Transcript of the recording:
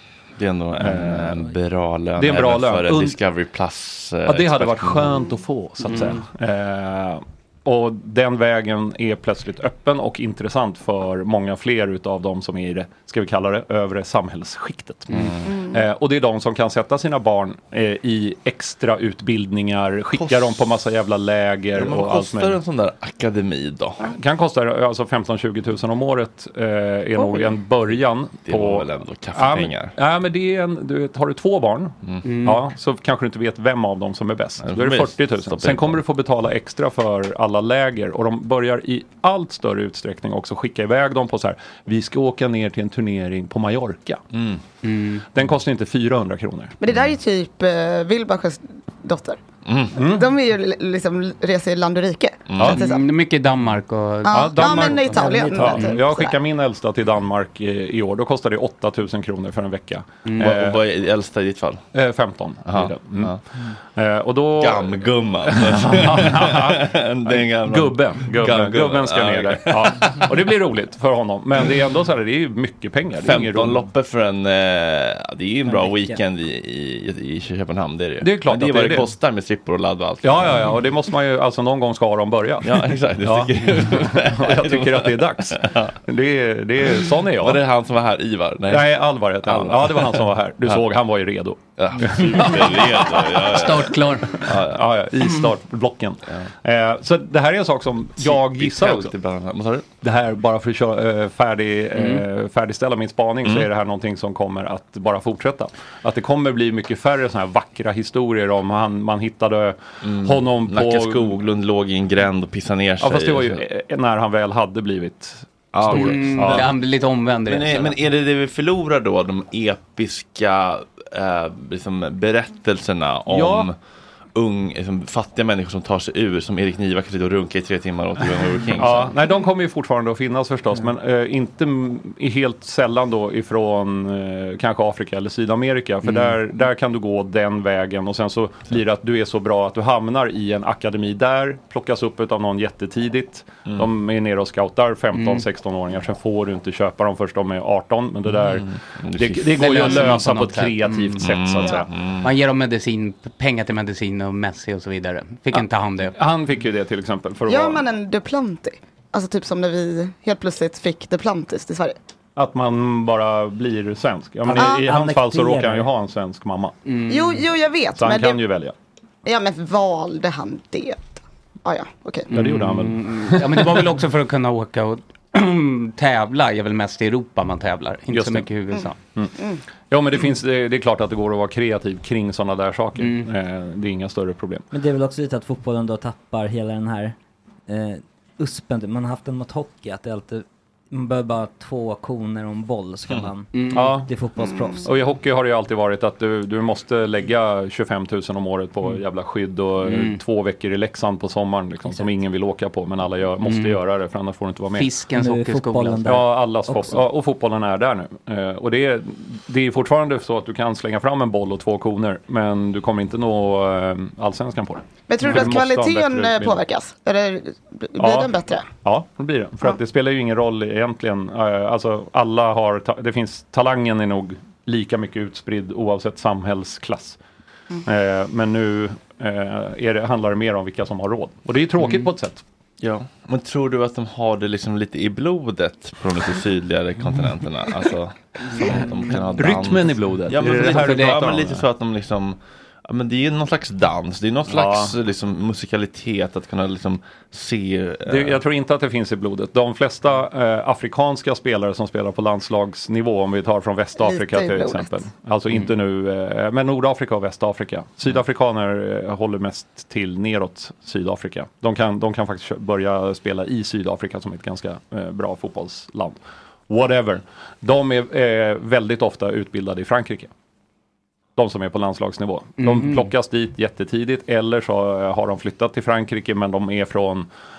Det är ändå en, Eh, en bra lön. det är en bra även lön. För en Und- Discovery Plus. eh, Ja, det hade varit expert. skönt att få så att Mm. säga. Eh, och den vägen är plötsligt öppen och intressant för många fler utav de som är i det, ska vi kalla det, övre samhällsskiktet. Mm. Eh, och det är de som kan sätta sina barn eh, i extra utbildningar, skicka dem på massa jävla läger Ja, men och vad allt kostar möjligt. en sån där akademi då? Kan kosta alltså 15-20 tusen om året eh, är nog Oj. en början. Det på... var väl ändå kaffepengar. Ja, men, ja, men det är en, du vet, har du två barn Mm. ja, så kanske du inte vet vem av dem som är bäst. Nej, Då är det men 40 000. stoppa in Sen kommer du få betala extra för alla läger och de börjar i allt större utsträckning också skicka iväg dem på så här. Vi ska åka ner till en turnering på Mallorca. Mm. Den kostar inte 400 kronor. Men det där är ju typ eh, Wilbachers dotter. Mm. De är ju li- liksom reser i land och rike. Ja. Känns det som. Mm, Mycket Danmark och... Ja, ja, men Italien. Ja, Typ. jag skickar min äldsta till Danmark eh, i år. Då kostar det 8000 kronor för en vecka. Mm. Vad- vad är äldsta i ditt fall? 15. blir Aha, det. Mm. Eh, och då... Gammgumman. Den gamla- Gubben. Gubben. Gammgubben. Gubben ska Ja, ner där. okej. Ja. Och det blir roligt för honom. Men det är ändå så här, det är ju mycket pengar. Det är ingen 15 rolig- loppor för en, eh, ja, det är ju en bra En vecka. weekend i, i, i Köpenhamn, det är det ju. Det är klart Men det är att vad det är det, det. kostar med strippor och ladd och allt. Ja, ja, ja, och det måste man ju, alltså någon gång ska de börja. Ja, exakt. Det Och jag tycker att det är dags. Det är, det är, sån är jag. Var det han som var här, Ivar? Nej, Alvar heter han. Ja, det var han som var här. Du såg, han var ju redo. Startklar. Ja, ja, Mm. I startblocken. Eh, så det här är en sak som jag gissar tält också. Det här, bara för att köra, eh, färdig, Mm. eh, färdigställa min spaning så Mm. är det här någonting som kommer att bara fortsätta. Att det kommer bli mycket färre sådana här vackra historier om han, man hittade honom på... Mm. Nacka Skoglund låg i en gränd och pissade ner sig. Ja, fast det var ju eh, när han väl hade blivit Ja, stor. mm. Ja. Han blir lite omvänd Men, är, men är det det vi förlorar då? De episka eh, liksom berättelserna om Ja. ung, liksom, fattiga människor som tar sig ur. Som Erik Niva kan sitta och runka i tre timmar åt Roger King. Ja, nej, de kommer ju fortfarande att finnas förstås, Mm. men eh, inte m- i helt sällan då ifrån eh, kanske Afrika eller Sydamerika. För Mm. där, där kan du gå den vägen och sen så blir det att du är så bra att du hamnar i en akademi där, plockas upp av någon jättetidigt. Mm. De är nere och scoutar Mm. 15-16-åringar, sen får du inte köpa dem först de är 18. Men det där, Mm. det, det går ju att lösa på ett kreativt sätt så att säga. Man ger dem medicin, pengar till medicin och Messi och så vidare. Fick inte han det? Han fick ju det till exempel. För Gör man en Duplanti? Alltså typ som när vi helt plötsligt fick Duplantis till Sverige. Att man bara blir svensk. Ja, men Ah. I, i hans fall så råkar han ju Annekterar. ha en svensk mamma. Jo, jo, jag vet. Så han Mm. Men, kan det, ju välja. ja, men valde han det? Ah, ja, okej. Mm. Ja, det gjorde han väl. Mm. Ja, men det var väl också för att kunna åka och tävla. är väl mest i Europa man tävlar, inte Just så det. mycket i USA. Mm. Ja, men det, finns, det, det är klart att det går att vara kreativ kring sådana där saker. Mm. Eh, det är inga större problem. Men det är väl också lite att fotbollen då tappar hela den här eh, uspen. Man har haft den mot hockey, att det alltid, man behöver bara två koner och en boll så kan Mm. man Ja. bli fotbollsproffs. Och i hockey har det ju alltid varit att du, du måste lägga 25 000 om året på Mm. jävla skydd och eh, Mm. två veckor i Leksand på sommaren liksom, som ingen vill åka på men alla gör, måste Mm. göra det för annars får du inte vara med. Fiskens Nu är hockeyskola. fotbollen där Mm. Ja, allas fot- också. ja, och fotbollen är där nu. Eh, och det är, det är fortfarande så att du kan slänga fram en boll och två koner men du kommer inte nå eh, allsvenskan på det. Men tror Mm. För du att måste ha en bättre kvaliteten eh, utbildning. påverkas? Eller b- blir Ja. den bättre? Ja, det blir det. För att det spelar ju ingen roll egentligen. Eh, Alltså alla har, ta- det finns, talangen är nog lika mycket utspridd oavsett samhällsklass. Mm. Eh, Men nu eh, är det, handlar det mer om vilka som har råd. Och det är ju tråkigt på ett sätt. Ja. Men tror du att de har det liksom lite i blodet på de lite sydligare kontinenterna? Alltså, som att de kan ha dans. Rytmen i blodet. Ja, men, Är det det lite, här du ja, pratar men om? lite så att de liksom Ja, men det är någon slags dans, det är någon slags liksom, musikalitet att kunna liksom se. eh, Det, jag tror inte att det finns i blodet. De flesta eh, afrikanska spelare som spelar på landslagsnivå, om vi tar från Västafrika Lite till i blodet. exempel. Alltså Mm. inte nu, eh, men Nordafrika och Västafrika. Sydafrikaner eh, håller mest till neråt Sydafrika. De kan, de kan faktiskt kö- börja spela i Sydafrika som är ett ganska eh, bra fotbollsland. Whatever. De är eh, väldigt ofta utbildade i Frankrike. De som är på landslagsnivå. Mhm. De plockas dit jättetidigt eller så eh, har de flyttat till Frankrike men de är från